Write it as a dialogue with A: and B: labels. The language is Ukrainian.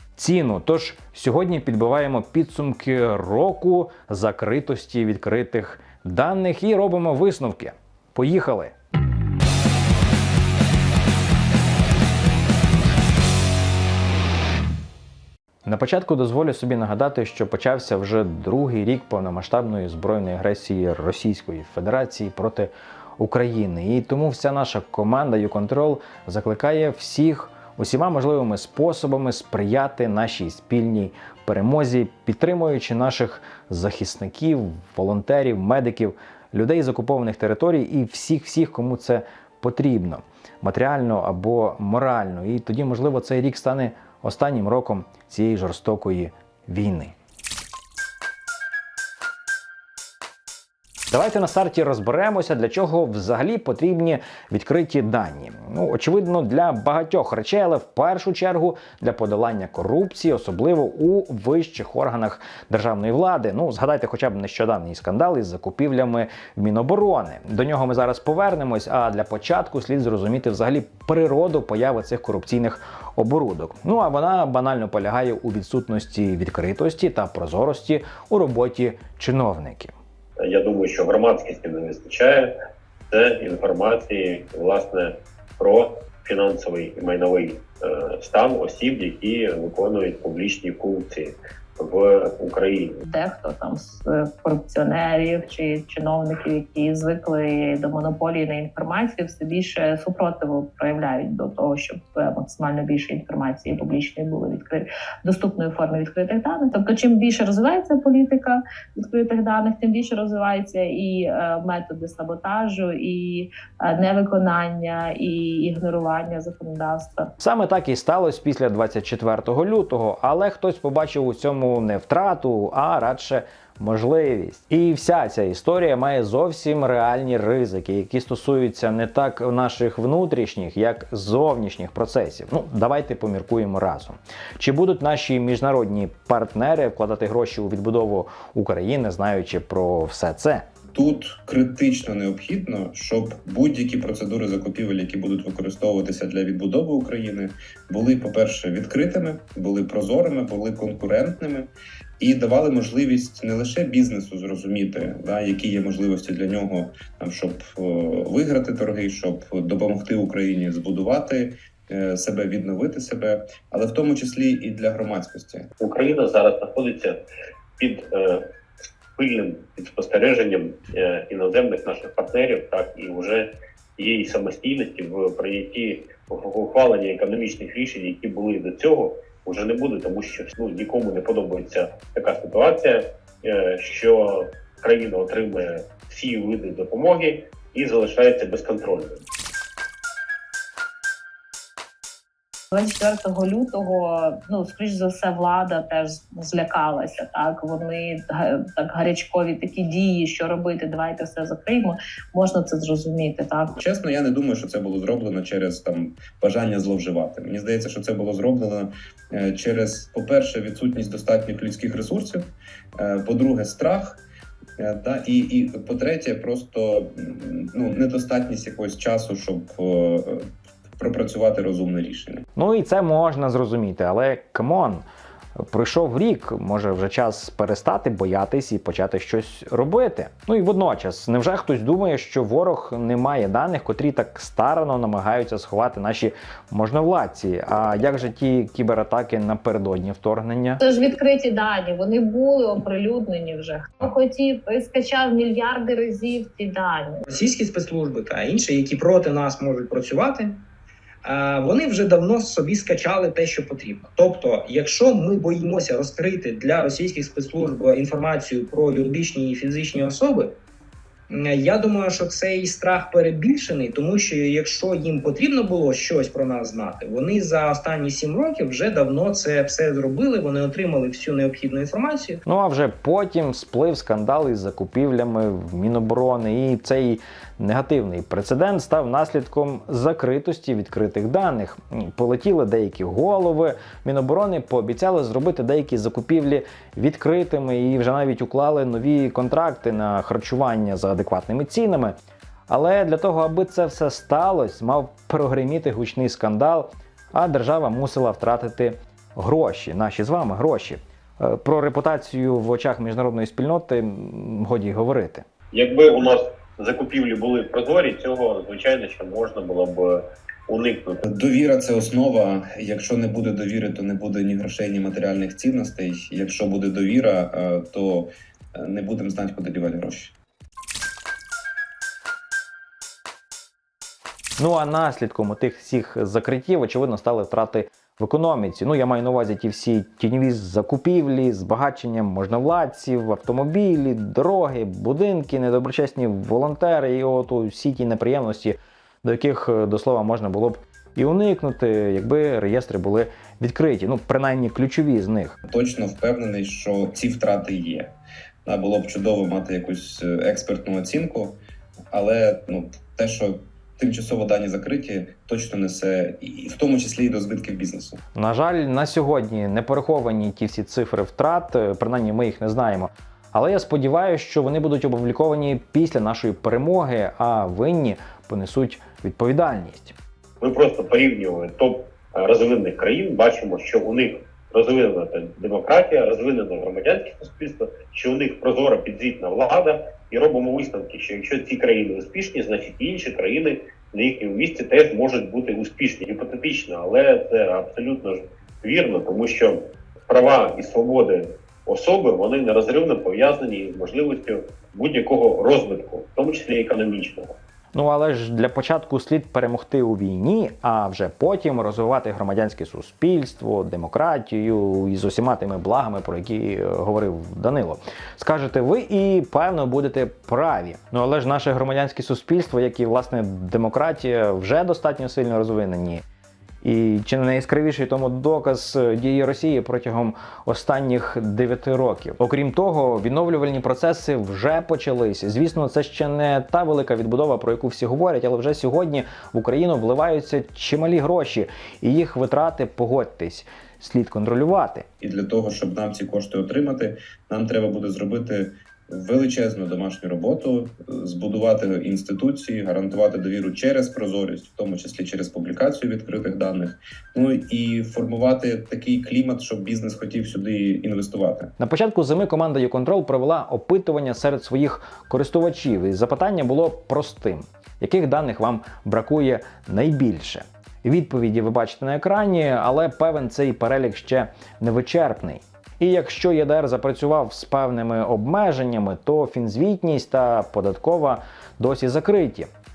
A: ціну. Тож сьогодні підбиваємо підсумки року закритості відкритих даних і робимо висновки. Поїхали! На початку дозволю собі нагадати, що почався вже другий рік повномасштабної збройної агресії Російської Федерації проти України. І тому вся наша команда YouControl закликає всіх усіма можливими способами сприяти нашій спільній перемозі, підтримуючи наших захисників, волонтерів, медиків, людей з окупованих територій і всіх, всіх, кому це потрібно, матеріально або морально. І тоді, можливо, цей рік стане останнім роком цієї жорстокої війни. Давайте на старті розберемося, для чого взагалі потрібні відкриті дані. Ну, очевидно, для багатьох речей, але в першу чергу для подолання корупції, особливо у вищих органах державної влади. Ну, згадайте, хоча б нещодавній скандал із закупівлями Міноборони. До нього ми зараз повернемось. А для початку слід зрозуміти взагалі природу появи цих корупційних оборудок. Ну а вона банально полягає у відсутності відкритості та прозорості у роботі чиновників.
B: Я думаю, що громадськості не вистачає. Це інформації власне про фінансовий і майновий е, стан осіб, які виконують публічні функції в Україні.
C: дехто там з е, корупціонерів чи чиновників, які звикли до монополії на інформацію, все більше супротиву проявляють до того, щоб е, максимально більше інформації публічної було відкрити доступною в формі відкритих даних. Тобто, чим більше розвивається політика відкритих даних, тим більше розвиваються і е, методи саботажу, і невиконання, і ігнорування законодавства.
A: Саме так і сталося після 24 лютого, але хтось побачив у цьому не втрату, а радше можливість. І вся ця історія має зовсім реальні ризики, які стосуються не так наших внутрішніх, як зовнішніх процесів. Ну, давайте поміркуємо разом. Чи будуть наші міжнародні партнери вкладати гроші у відбудову України, знаючи про все це?
D: Тут критично необхідно, щоб будь-які процедури закупівель, які будуть використовуватися для відбудови України, були, по-перше, відкритими, були прозорими, були конкурентними і давали можливість не лише бізнесу зрозуміти, да, які є можливості для нього, там, щоб е, виграти торги, щоб допомогти Україні збудувати е, себе, відновити себе, але в тому числі і для громадськості.
B: Україна зараз знаходиться під е, пильним спостереженням е, іноземних наших партнерів, так і вже її самостійності в прийнятті в ухваленні економічних рішень, які були до цього, вже не буде, тому що ну нікому не подобається така ситуація, е, що країна отримує всі види допомоги і залишається безконтрольною.
C: 24 лютого, ну скоріш за все, влада теж злякалася. Так вони так гарячкові такі дії, що робити, давайте все закриємо. Можна це зрозуміти. Так
D: Чесно, я не думаю, що це було зроблено через там бажання зловживати. Мені здається, що це було зроблено е, через, по-перше, відсутність достатніх людських ресурсів, е, по-друге, страх. е, Да, і, і по-третє, просто ну недостатність якогось часу, щоб пропрацювати розумне рішення.
A: Ну і це можна зрозуміти, але камон, пройшов рік, може вже час перестати боятись і почати щось робити. Ну і водночас, невже хтось думає, що ворог не має даних, котрі так старано намагаються сховати наші можновладці? А як же ті кібератаки напередодні вторгнення?
C: це ж відкриті дані. Вони були оприлюднені вже. Хто хотів скачав мільярди разів ці дані.
E: російські спецслужби та інші, які проти нас можуть працювати, вони вже давно собі скачали те, що потрібно. Тобто, якщо ми боїмося розкрити для російських спецслужб інформацію про юридичні і фізичні особи, я думаю, що цей страх перебільшений, тому що якщо їм потрібно було щось про нас знати, вони за останні сім років вже давно це все зробили. Вони отримали всю необхідну інформацію.
A: Ну а вже потім сплив скандал із закупівлями в Міноборони, і цей негативний прецедент став наслідком закритості відкритих даних. Полетіли деякі голови. Міноборони пообіцяли зробити деякі закупівлі відкритими і вже навіть уклали нові контракти на харчування за адекватними цінами. Але для того, аби це все сталося, мав прогреміти гучний скандал, а держава мусила втратити гроші, наші з вами гроші. Е, Про репутацію в очах міжнародної спільноти годі говорити.
B: Якби у нас закупівлі були прозорі, цього звичайно що можна було б уникнути.
D: Довіра це основа. Якщо не буде довіри, то не буде ні грошей, ні матеріальних цінностей. Якщо буде довіра, е, то е, не будемо знати, куди дівати гроші.
A: Ну а наслідком тих всіх закриттів, очевидно, стали втрати в економіці. Ну я маю на увазі ті всі тіньові закупівлі, збагачення можновладців, автомобілі, дороги, будинки, недоброчесні волонтери і от усі ті неприємності, до яких е, до слова можна було б і уникнути, якби реєстри були відкриті. Ну принаймні ключові з них.
D: Точно впевнений, що ці втрати є. А було б чудово мати якусь е, експертну оцінку, але ну те, що тимчасово дані закриті, точно несе і в тому числі і до збитків бізнесу.
A: На жаль, на сьогодні не пораховані ті всі цифри втрат, е, принаймні ми їх не знаємо. Але я сподіваюся, що вони будуть опубліковані після нашої перемоги, а винні понесуть відповідальність.
B: Ми просто порівнювали топ е, розвинених країн, бачимо, що у них розвинена демократія, розвинене громадянське суспільство, що у них прозора підзвітна влада, і робимо висновки, що якщо ці країни успішні, значить інші країни на їхньому місці теж можуть бути успішні. Гіпотетично, але це абсолютно ж вірно, тому що права і свободи особи вони нерозривно пов'язані з можливістю будь-якого розвитку, в тому числі економічного.
A: Ну але ж для початку слід перемогти у війні, а вже потім розвивати громадянське суспільство, демократію і з усіма тими благами, про які е, говорив Данило. Скажете ви і певно будете праві. Ну але ж наше громадянське суспільство, як і власне демократія, вже достатньо сильно розвинені. І чи не найяскравіший тому доказ дії Росії протягом останніх 9 років. Окрім того, відновлювальні процеси вже почалися. Звісно, це ще не та велика відбудова, про яку всі говорять, але вже сьогодні в Україну вливаються чималі гроші, і їх витрати, погодьтесь, слід контролювати.
D: І для того, щоб нам ці кошти отримати, нам треба буде зробити величезну домашню роботу, збудувати інституції, гарантувати довіру через прозорість, в тому числі через публікацію відкритих даних. Ну і формувати такий клімат, щоб бізнес хотів сюди інвестувати.
A: На початку зими команда YouControl провела опитування серед своїх користувачів, і запитання було простим: яких даних вам бракує найбільше? Відповіді ви бачите на екрані, але певен цей перелік ще не вичерпний. І якщо ЄДР запрацював з певними обмеженнями, то фінзвітність та податкова досі закриті.